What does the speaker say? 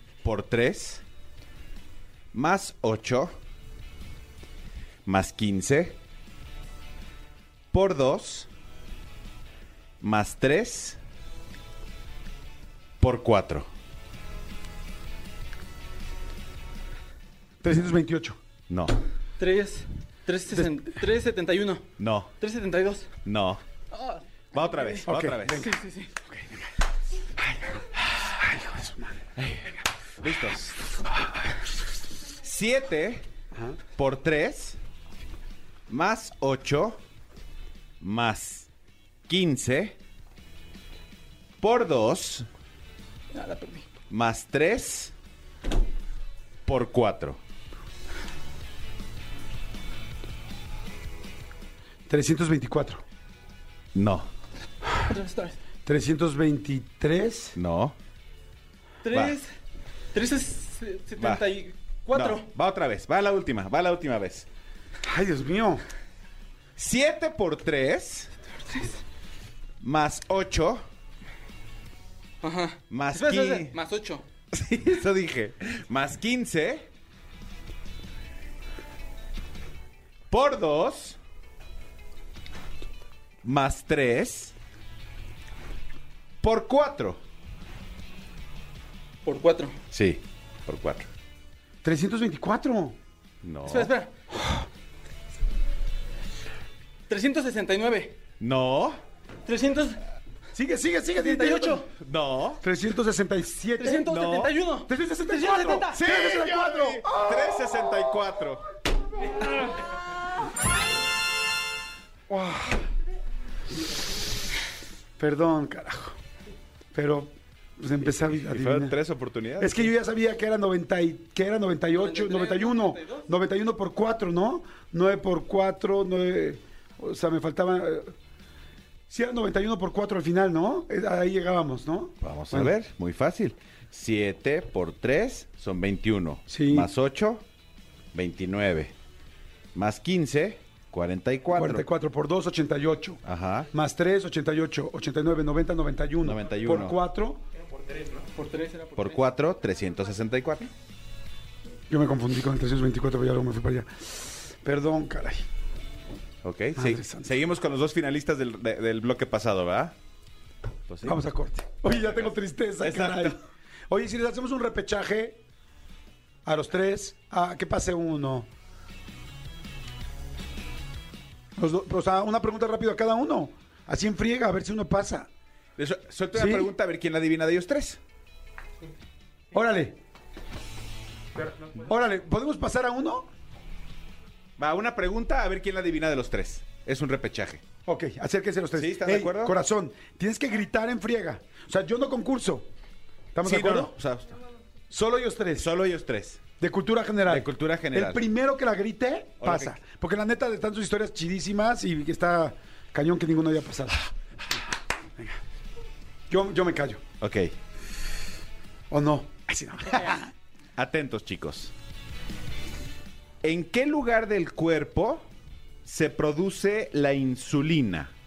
por 3 más 8 más 15 por 2 más 3 por 4. 328. No, 3. 371. no, 372. no. Va otra vez, va Ok, otra vez. venga. Oh. Sí, sí. Listos. 7 por 3 más 8 más 15 por 2 Nada, perdí. más 3 por 4. 324. No, Tres, tres. 323. no. Tres. Tres es se- setenta y cuatro. No, va otra vez, va la última, va la última vez. Ay, Dios mío. 7 por 3 más 8 Ajá. más Espera, espera, espera. 15. Más ocho. Sí, eso dije. Más 15 por 2 más 3 por 4. Por cuatro. Sí, por 4. 324. No. Espera, espera. 369. No. 300. Sigue, sigue, sigue. 78. No. 367. 371. 364. 370. ¡Sí, 364. Oh. 364. Perdón, carajo. Pero pues empecé a Y fueron adivinar. tres oportunidades. Es que yo ya sabía que era 90 y- que era 98, 93, 91, 92. 91 por 4, ¿no? 9 por 4, 9, o sea, me faltaba si era 91 por 4 al final, ¿no? Eh, Ahí llegábamos, ¿no? Vamos Bueno, a ver, muy fácil. 7 por 3 son 21. Sí. Más 8, 29. Más 15, 44. 44 por 2, 88. Ajá. Más 3, 88, 89, 90, 91. 91. Por 4, Por 3 era por, Por tres. 4, 364. yo me confundí con el 324, pero ya luego me fui para allá. Perdón, caray. Ok, Madre sí. santa. seguimos con los dos finalistas del, de- del bloque pasado, ¿verdad? Pues sí. Vamos a corte. Oye, ya tengo tristeza, Exacto. caray. Oye, si les hacemos un repechaje a los tres, a que pase uno. Los do- o sea, una pregunta rápido a cada uno. Así en friega, a ver si uno pasa. Eso- Suelto una Sí. pregunta a ver quién la adivina de ellos tres. Órale. Órale, ¿podemos pasar a uno? Va, una pregunta a ver quién la adivina de los tres. Es un repechaje. Ok, acérquense los tres. Sí, ¿están de Ey, acuerdo? Corazón, tienes que gritar en friega. O sea, yo no concurso. ¿Estamos Sí, de no, acuerdo? no, o sea, Solo ellos tres. solo ellos tres. De cultura general. De cultura general. El primero que la grite O la pasa. que- Porque la neta están sus historias chidísimas y está cañón que ninguno haya pasado. Venga. Yo, yo me callo. Ok. ¿O no? Ay, sí, no. Atentos, chicos. ¿En qué lugar del cuerpo se produce la insulina?